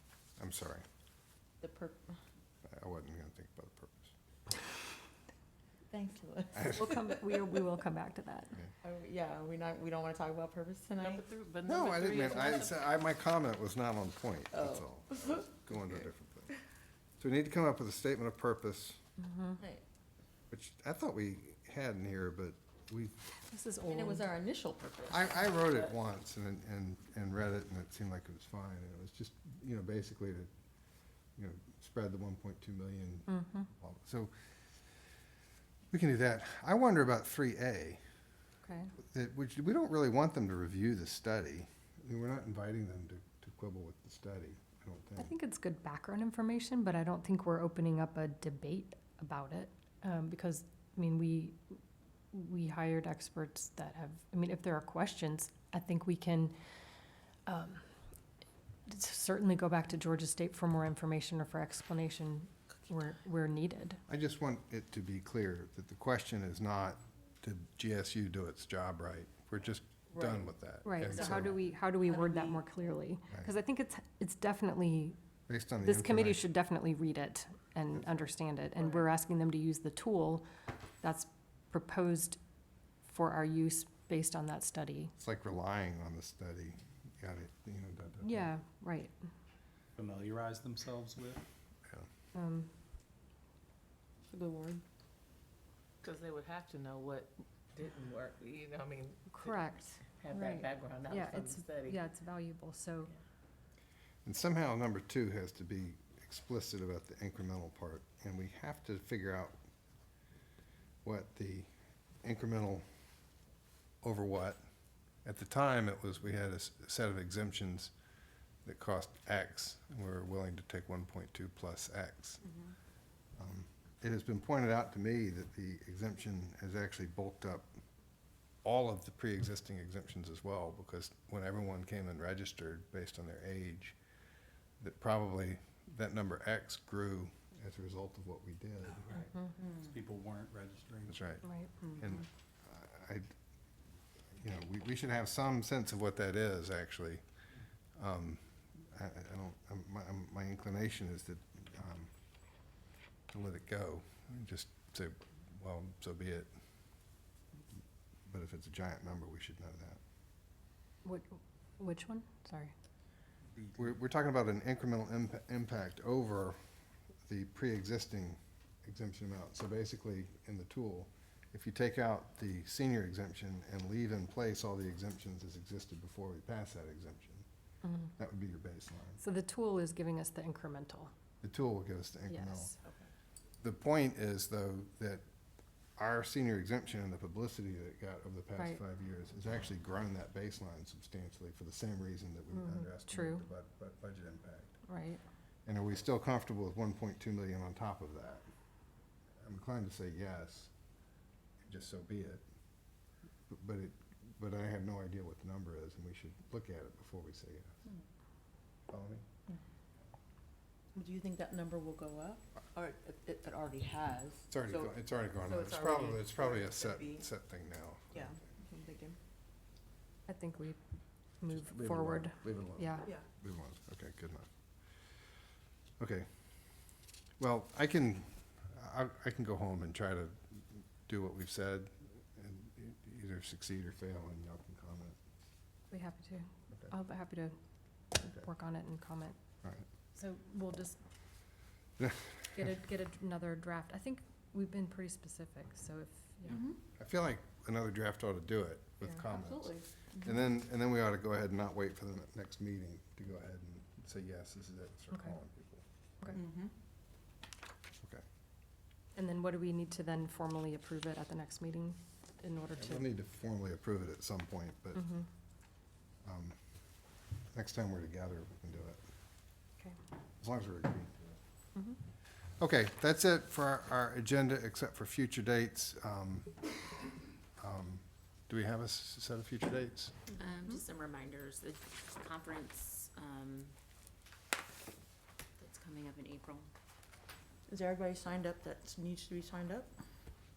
I'm sorry. the per, I wasn't gonna think about the purpose. thanks, Louis. We'll come, we, we will come back to that. Oh, yeah, we not, we don't wanna talk about purpose tonight? Number three, but No, I number didn't three mean, is I, not a- said- I, my comment was not on point, that's Oh. all. I was Going to a different place. So we need to come up with a statement of purpose, Right. which I thought we had in here, but we, This is And it was old. our initial purpose. I, I wrote it once and, and, and read it and it seemed like it was fine. And it was just, you know, basically to, you know, spread the one point two million. Mm-hmm. all- So we can do that. I wonder about three A. Okay, that, which, we don't really want them to review the study. I mean, We're not inviting them to, to quibble with the study, I I don't think. think it's good background information, but I don't think we're opening up a debate about it. Um, because, I mean, we, we hired experts that have, I mean, if there are questions, I think we can, um, certainly go back to Georgia State for more information or for explanation where, where needed. I just want it to be clear that the question is not, did GSU do its job right? We're just done Right. with that. Right, And so how do we, how do we How do word that we- more clearly? Right. Because I think it's, it's definitely Based on the. This committee information- should definitely read it and understand it, and we're asking them to use the tool that's proposed for our use based on that study. It's like relying on the study, got it, you know, da, da, da. Yeah, right. familiarize themselves with. Um, Good word. Cause they would have to know what didn't work, you know, I mean, Correct. have Right. that background Yeah, knowledge from the it's- study. Yeah, it's valuable, so, And somehow number two has to be explicit about the incremental part, and we have to figure out what the incremental over what. At the time, it was, we had a s- set of exemptions that cost X, and we were willing to take one point two plus X. Um, It has been pointed out to me that the exemption has actually bulked up all of the pre-existing exemptions as well, because when everyone came and registered based on their age, that probably that number X grew as a result of what we did. Right. People weren't registering. That's right. right. hmm. And I, I- you know, we, we should have some sense of what that is, actually. Um, I, I I don't, I'm- my, I'm- my inclination is that, um, to let it go, and just say, well, so be it. But if it's a giant number, we should know that. What, which one? Sorry. We're, we're talking about an incremental impa- impact over the pre-existing exemption amount. So basically, in the tool, if you take out the senior exemption and leave in place all the exemptions as existed before we passed that exemption, Mhm. that would be your baseline. So the tool is giving us the incremental, The tool will give us the incremental. yes. The point is, though, that our senior exemption and the publicity that it got over the past Right. five years has actually grown that baseline substantially for the same reason that we Mhm, true. underestimated the bud- bud- budget impact. Right, And are we still comfortable with one point two million on top of that? I'm inclined to say yes, just so be it. B- But it, but I have no idea what the number is, and we should look at it before we say yes. Hmm. Follow me? Do you think that number will go up? Or it, it it already has? It's already, So- go- it's already gone so up. it's It's probably, already- it's probably a it set, be- set thing now. Yeah. I'm thinking. I think we move Just leave it alone. forward, Leave it alone. yeah. Yeah. We won't, okay, good enough. Okay. Well, I can, I, I can go home and try to do what we've said and e- either succeed or fail and y'all can comment. Be happy to, Okay. I'll be happy to work on it and comment. All right. So we'll just get a, get a- another draft. I think we've been pretty specific, so if, Mm-hmm. yeah. I feel like another draft ought to do it with Oh. Yeah, comments. Absolutely. And then, and then we ought to go ahead and not wait for the ne- next meeting to go ahead and say, yes, this is it, start Okay. calling people. Okay. Mm-hmm. Okay. And then what do we need to then formally approve it at the next meeting in order We'll to? need to formally approve it at some point, but, Mhm. um, next time we're together, we can do it. Okay. As long as we're agreeing to Mhm. it. Okay, that's it for our- our agenda, except for future dates. Um, um, Do we have a s- set of future dates? Um, just some reminders, the conference, um, that's coming up in April. Is everybody signed up that needs to be signed up?